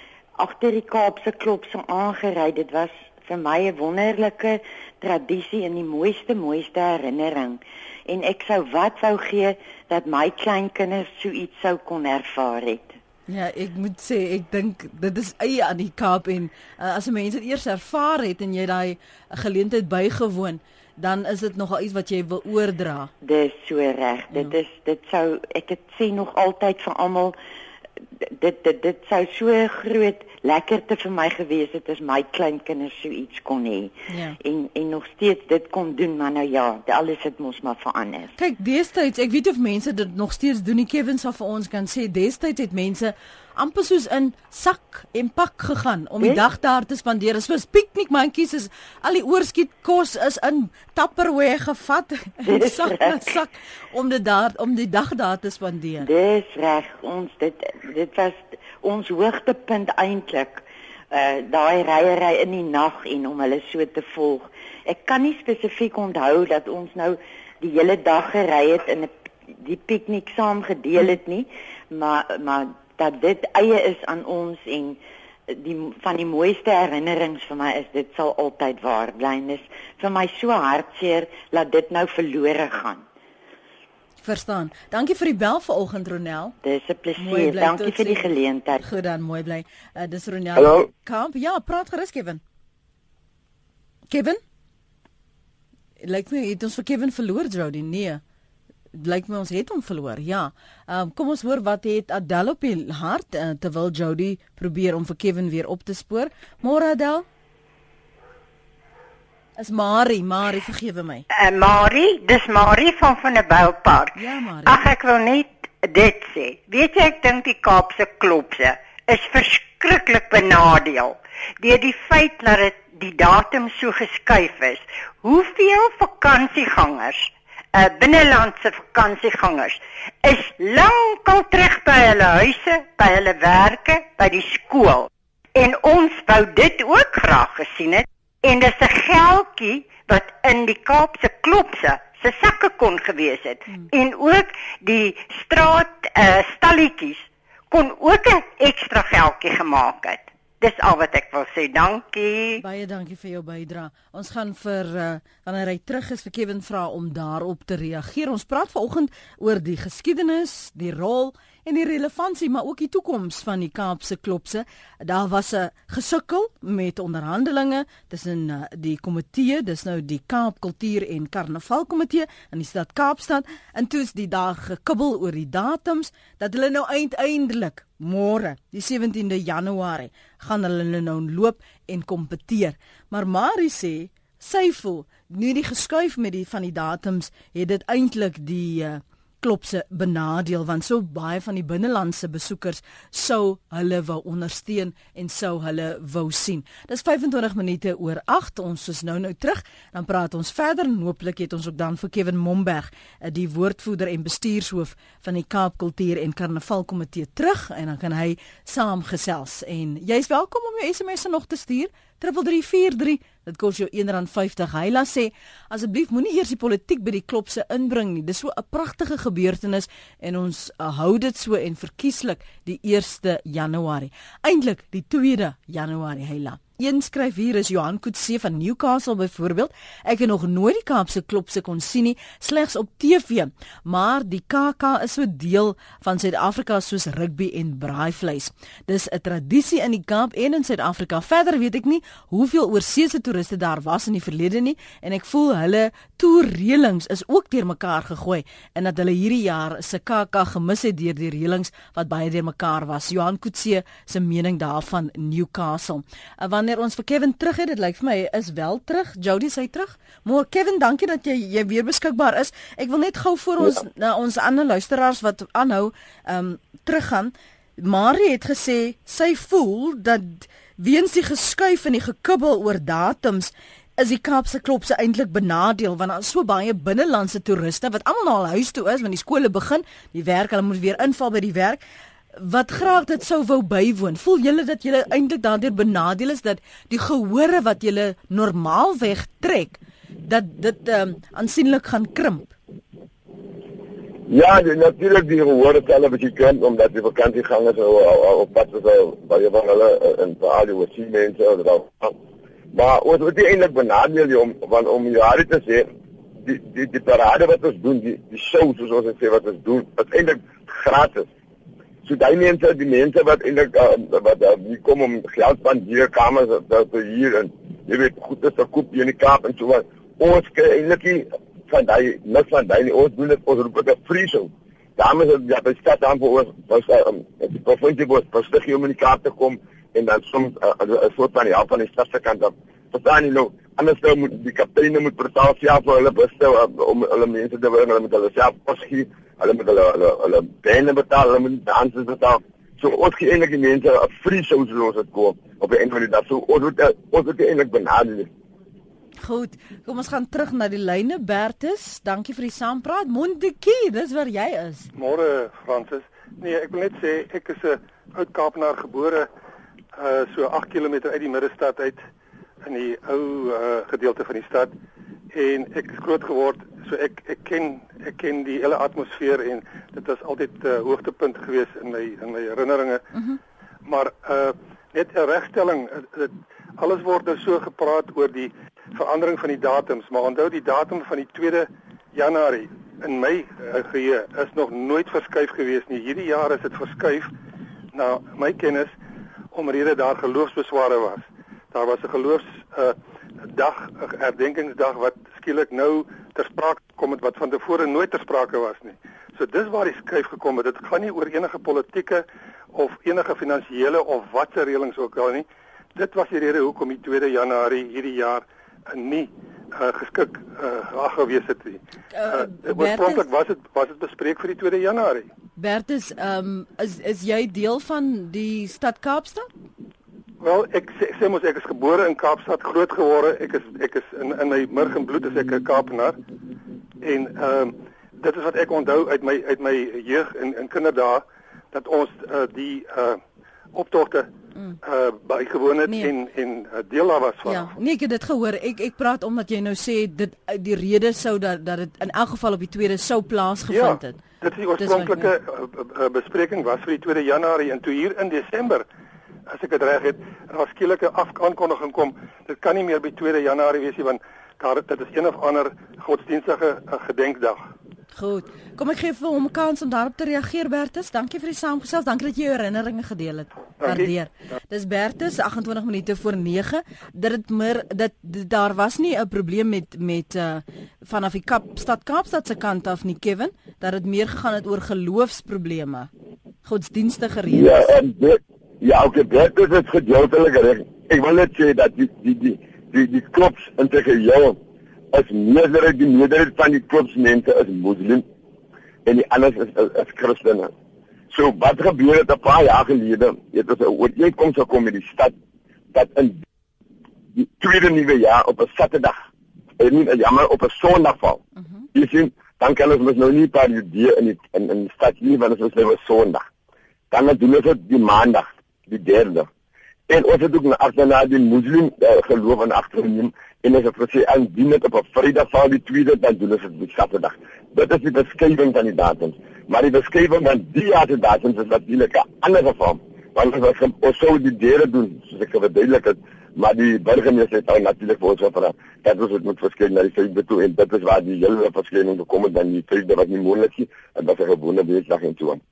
agter die Kaapse klopse aangery. Dit was vir my 'n wonderlike tradisie en die mooiste mooiste herinnering en ek sou wat wou gee dat my kleinkinders so iets sou kon ervaar het. Ja, ek moet sê ek dink dit is eie aan die Kaap en uh, as mense dit eers ervaar het en jy daai geleentheid bygewoon, dan is dit nogal iets wat jy wil oordra. Dis so reg. Ja. Dit is dit sou ek het sê nog altyd vir almal dit dit dit sou so groot lekkerte vir my gewees het as my kleinkinders so iets kon hê. Ja. En en nog steeds dit kon doen, maar nou ja, alles het mos maar verander. Kyk, destyds, ek weet of mense dit nog steeds doen. Die Kevin sal vir ons kan sê destyds het mense amper soos in sak en pak gegaan om die dag daar te spandeer. Dit was piknikmandjies is al die oorskiet kos is in Tupperware gevat en sak en sak om dit daar om die dag daar te spandeer. Dis reg. Ons dit dit was ons hoogtepunt eintlik. Uh daai ryery in die nag en om hulle so te volg. Ek kan nie spesifiek onthou dat ons nou die hele dag gery het en die piknik saam gedeel het nie, maar maar dat dit eie is aan ons en die van die mooiste herinnerings vir my is dit sal altyd waar bly is vir my so hartseer dat dit nou verlore gaan. Verstaan. Dankie vir die bel vanoggend Ronel. Dis 'n plesier. Dankie vir die geleentheid. Goed dan, mooi bly. Uh, dis Ronel. Hallo. Kamp. Ja, praat gerus Kevin. Kevin? Lyk my het ons vir Kevin verloor Jody. Nee lyk my ons het hom verloor. Ja. Um, kom ons hoor wat het Adel op die hart uh, terwyl Jody probeer om vir Kevin weer op te spoor. Môre Adel. Is Marie, Marie vergewe my. Uh, Marie, dis Marie van van 'n boupark. Ja, Marie. Ag ek wil net dit sê. Weet jy ek dink die Kaapse klopse is verskriklik benadeel deur die feit dat dit die datum so geskuif is. Hoeveel vakansiegangers uh, binnelandse vakansiegangers is lankal terug by hulle huise, by hulle werke, by die skool. En ons wou dit ook graag gesien het en dis 'n geldjie wat in die Kaapse klopse se sakke kon gewees het hmm. en ook die straat uh, stalletjies kon ook 'n ekstra geldjie gemaak het. Dis al wat ek wil sê. Dankie. Baie dankie vir jou bydrae. Ons gaan vir uh, wanneer hy terug is vir Kevin vra om daarop te reageer. Ons praat vanoggend oor die geskiedenis, die rol en die relevantie maar ook die toekoms van die Kaapse klopse. Daar was 'n gesukkel met onderhandelinge tussen uh, die komitee, dis nou die Kaap Kultuur en Karnaval Komitee in die stad Kaapstad en toe is die dag gekibbel oor die datums dat hulle nou uiteindelik môre, die 17de Januarie, gaan hulle nou loop en kompeteer. Maar Marie sê sy voel nu die geskuif met die van die datums het dit eintlik die uh, klopse benadeel want so baie van die binnelandse besoekers sou hulle wou ondersteun en sou hulle wou sien. Dis 25 minute oor 8. Ons is nou nou terug. Dan praat ons verder en hooplik het ons ook dan vir Kevin Momberg, eh, die woordvoerder en bestuurshoof van die Kaap Kultuur en Karnaval Komitee terug en dan kan hy saamgesels en jy's welkom om jou SMS'e nog te stuur 3343 dit kos jou R1.50 Hyla sê asseblief moenie eers die politiek by die klopse inbring nie. Dis so 'n pragtige gebeurtenis en ons uh, hou dit so en verkieslik die 1 Januarie. Eintlik die 2 Januarie Hyla Een skryf hier is Johan Kutse van Newcastle byvoorbeeld. Ek het nog nooit die Kaapse klopse kon sien nie, slegs op TV. Maar die KK is so deel van Suid-Afrika soos rugby en braaivleis. Dis 'n tradisie in die Kaap en in Suid-Afrika. Verder weet ek nie hoeveel oorseese toeriste daar was in die verlede nie en ek voel hulle toerreëlings is ook deurmekaar gegooi en dat hulle hierdie jaar se KK gemis het deur die reëlings wat baie deurmekaar was. Johan Kutse se mening daarvan Newcastle. Want wanneer ons vir Kevin terug het, dit lyk vir my is wel terug. Jody sê terug. Maar Kevin, dankie dat jy jy weer beskikbaar is. Ek wil net gou vir ons ja. na ons ander luisteraars wat aanhou ehm um, teruggaan. Marie het gesê sy voel dat weens die geskuif en die gekibbel oor datums is die Kaapse klopse eintlik benadeel want daar is so baie binnelandse toeriste wat almal na hul huis toe is want die skole begin, die werk, hulle moet weer inval by die werk wat graag dit sou wou bywoon. Voel julle dat julle eintlik daardeur benadeel is dat die gehore wat julle normaalweg trek dat dit um, aansienlik gaan krimp? Ja, natuurlik die gehore tel 'n bietjie krimp omdat die vakansiegangers op pad is baie van hulle in Paali wat sien mense of dat. Maar ons moet eintlik benadeel om want om jare te sê die die die parade wat ons doen, die die shows soos ons sê wat ons doen, is eintlik gratis. So daai mense, die mense wat eintlik uh, wat uh, die kom om geld van hier kamers dat hier en jy weet goed is te koop hier in die Kaap en so wat. Ons kry eintlik van daai niks van daai ons doen dit ons roep dit 'n free show. Dames en ja, staat dan vir ons was um, die provinsie was verstig om in die Kaap te kom en dan soms 'n uh, uh, soort van help van die stadse kant af. Verstaan jy nou? Anders dan moet die kapteine moet betaal self vir hulle bestel uh, om hulle mense te werk, hulle moet hulle self kos gee hulle moet hulle hulle hulle bene betaal, hulle moet danse betaal. So ons gee eintlik die mense 'n free show as ons dit koop op 'n einde van die dag. So ons moet ons moet eintlik benadeel. Goed, kom ons gaan terug na die lyne Bertus. Dankie vir die saampraat. Mondekie, dis waar jy is. Môre Fransis. Nee, ek wil net sê ek is 'n oud Kaapenaar gebore uh so 8 km uit die middestad uit in die ou uh gedeelte van die stad en ek het groot geword so ek ek ken ek ken die hele atmosfeer en dit was altyd 'n uh, hoogtepunt gewees in my in my herinneringe. Mm -hmm. Maar uh net 'n regstelling dit alles word nou so gepraat oor die verandering van die datums, maar onthou die datum van die 2de Januarie in my uh, geheue is nog nooit verskuif gewees nie. Hierdie jaar is dit verskuif na my kennis omrede daar geloofsbesware was. Daar was 'n geloofs uh dag herdenkingsdag wat skielik nou ter sprake kom het wat van tevore nooit ter sprake was nie. So dis waar die skuif gekom het. Dit gaan nie oor enige politieke of enige finansiële of watse reëlings ook al nie. Dit was die rede hoekom die 2de Januarie hierdie jaar nie uh, geskik uh, ag gewees het nie. Uh, Oorspronklik was dit was dit bespreek vir die 2de Januarie. Bertus, ehm um, is is jy deel van die stad Kaapstad? Wel, ek sê, sê mos ek is gebore in Kaapstad, groot geworde. Ek is ek is in in my murg en bloed is ek 'n Kaapenaar. En ehm um, dit is wat ek onthou uit my uit my jeug en in kinderdae dat ons uh, die uh optogte uh bygewoon het nee. en en uh, deel daar was van. Ja, nee, ek het dit gehoor. Ek ek praat omdat jy nou sê dit die rede sou dat dat dit in elk geval op die 2de sou plaasgevind ja, het. Dit is die oorspronklike ja. bespreking was vir die 2de Januarie en toe hier in Desember as ek dit reg het, daar skielike aankondiging kom, dit kan nie meer by 2 Januarie wees nie want daar dit is een of ander godsdienstige uh, gedenkdag. Goed. Kom ek gee vir hom 'n kans om daarop te reageer Bertus. Dankie vir die saamgesels. Dankie dat jy jou herinneringe gedeel het. Waardeer. Dis Bertus 28 minute voor 9. Dat dit meer dat daar was nie 'n probleem met met uh vanaf die Kaapstad Kaapstad se kant af nie Kevin, dat dit meer gegaan het oor geloofsprobleme. Godsdienstige redes. Ja, en dit Ja, ook dit is dit gedeeltelik reg. Ek wil net sê dat die die die die die klops integreer as meerderheid die meerderheid van die klopsmense is moslim en die ander is is, is Christene. So wat gebeur het 'n paar jaar gelede? Dit was 'n ooreenkoms gekom met die stad dat in die tweede nuwe jaar op 'n Saterdag en nie jammer op 'n Sondag val. Mhm. Uh -huh. Jy sien, dan kan ons mos nou nie paar judee in die in in die stad nie want dit is nou 'n Sondag. Dan doen ons dit die Maandag die derde. En ons het ook na agterna die moslim uh, geloof en agterneem en as ek sê aan dien dit op 'n Vrydag val die tweede dan doen ons dit op Saterdag. Dit is die beskrywing van die datums. Maar die beskrywing van die jaar se datums is natuurlik 'n ander vorm. Want ons was ons sou die derde doen, soos ek verduidelik het, maar die burgemeester het nou natuurlik vir ons gevra dat ons dit moet verskyn na die Vrydag toe en dit is waar die hele verskyning gekom het dan die Vrydag wat nie moontlik is en dat 'n gewone week en toe.